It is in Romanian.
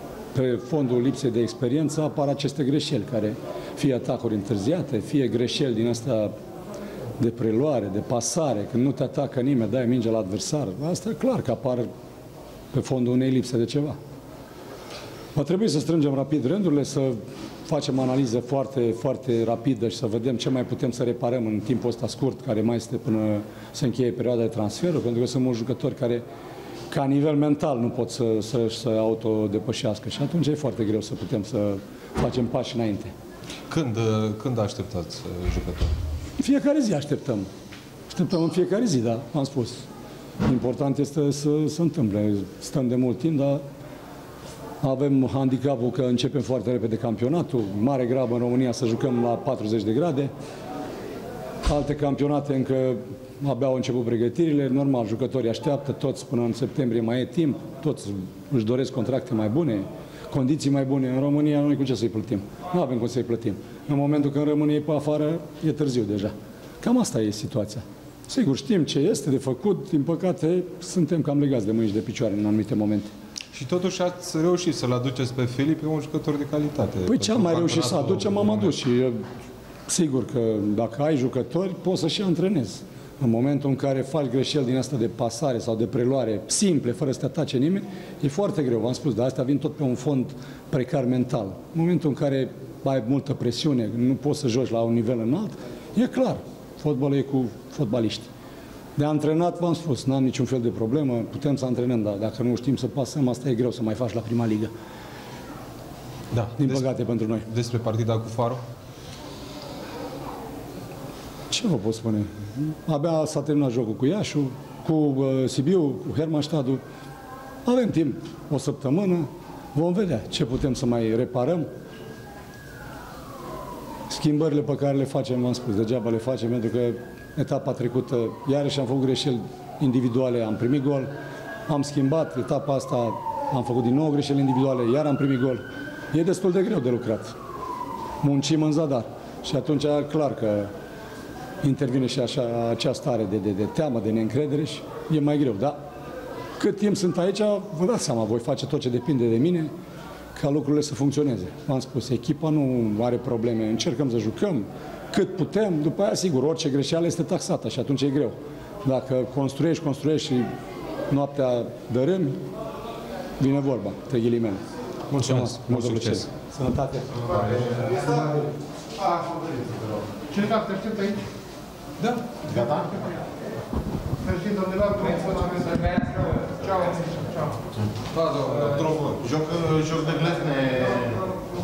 pe fondul lipsei de experiență apar aceste greșeli, care fie atacuri întârziate, fie greșeli din asta de preluare, de pasare, când nu te atacă nimeni, dai mingea la adversar. Asta e clar că apar pe fondul unei lipse de ceva. Va trebui să strângem rapid rândurile, să facem analiză foarte, foarte rapidă și să vedem ce mai putem să reparăm în timpul ăsta scurt, care mai este până să încheie perioada de transferuri, pentru că sunt mulți jucători care ca nivel mental nu pot să, să, să autodepășească și atunci e foarte greu să putem să facem pași înainte. Când, când așteptați uh, jucători? Fiecare zi așteptăm. Așteptăm în fiecare zi, da, am spus. Important este să se întâmple. Stăm de mult timp, dar avem handicapul că începem foarte repede campionatul, mare grabă în România să jucăm la 40 de grade. Alte campionate încă abia au început pregătirile, normal, jucătorii așteaptă, toți până în septembrie mai e timp, toți își doresc contracte mai bune, condiții mai bune. În România noi cu ce să-i plătim? Nu avem cum să-i plătim. În momentul când rămâne ei pe afară, e târziu deja. Cam asta e situația. Sigur, știm ce este de făcut, din păcate suntem cam legați de mâini și de picioare în anumite momente. Și totuși ați reușit să-l aduceți pe Filip, e un jucător de calitate. Păi ce am mai reușit să aducem, am adus și sigur că dacă ai jucători, poți să și antrenezi. În momentul în care faci greșeli din asta de pasare sau de preluare simple, fără să te atace nimeni, e foarte greu, v-am spus, dar astea vin tot pe un fond precar mental. În momentul în care ai multă presiune, nu poți să joci la un nivel înalt, e clar, fotbalul e cu fotbaliști. De antrenat, v-am spus, n-am niciun fel de problemă, putem să antrenăm, dar dacă nu știm să pasăm, asta e greu să mai faci la prima ligă. Da. Din Des, păcate pentru noi. Despre partida cu Faro? Ce vă pot spune? Abia s-a terminat jocul cu Iașu, cu uh, Sibiu, cu Hermannstadtul. Avem timp, o săptămână, vom vedea ce putem să mai reparăm. Schimbările pe care le facem, v-am spus, degeaba le facem, pentru că etapa trecută, iarăși am făcut greșeli individuale, am primit gol, am schimbat, etapa asta am făcut din nou greșeli individuale, iar am primit gol. E destul de greu de lucrat. Muncim în zadar. Și atunci, clar că intervine și așa acea stare de, de, de teamă, de neîncredere și e mai greu. Dar cât timp sunt aici, vă dați seama, voi face tot ce depinde de mine ca lucrurile să funcționeze. V-am spus, echipa nu are probleme, încercăm să jucăm cât putem, după aia, sigur, orice greșeală este taxată și atunci e greu. Dacă construiești, construiești și noaptea dărâmi, vine vorba, între ghilimele. Mulțumesc, mult succes! Sănătate! Cine te aștept aici? Da. Gata? Mersi, domnilor, Ceau. Ceau. Da, domnule. Joc, joc de glezne.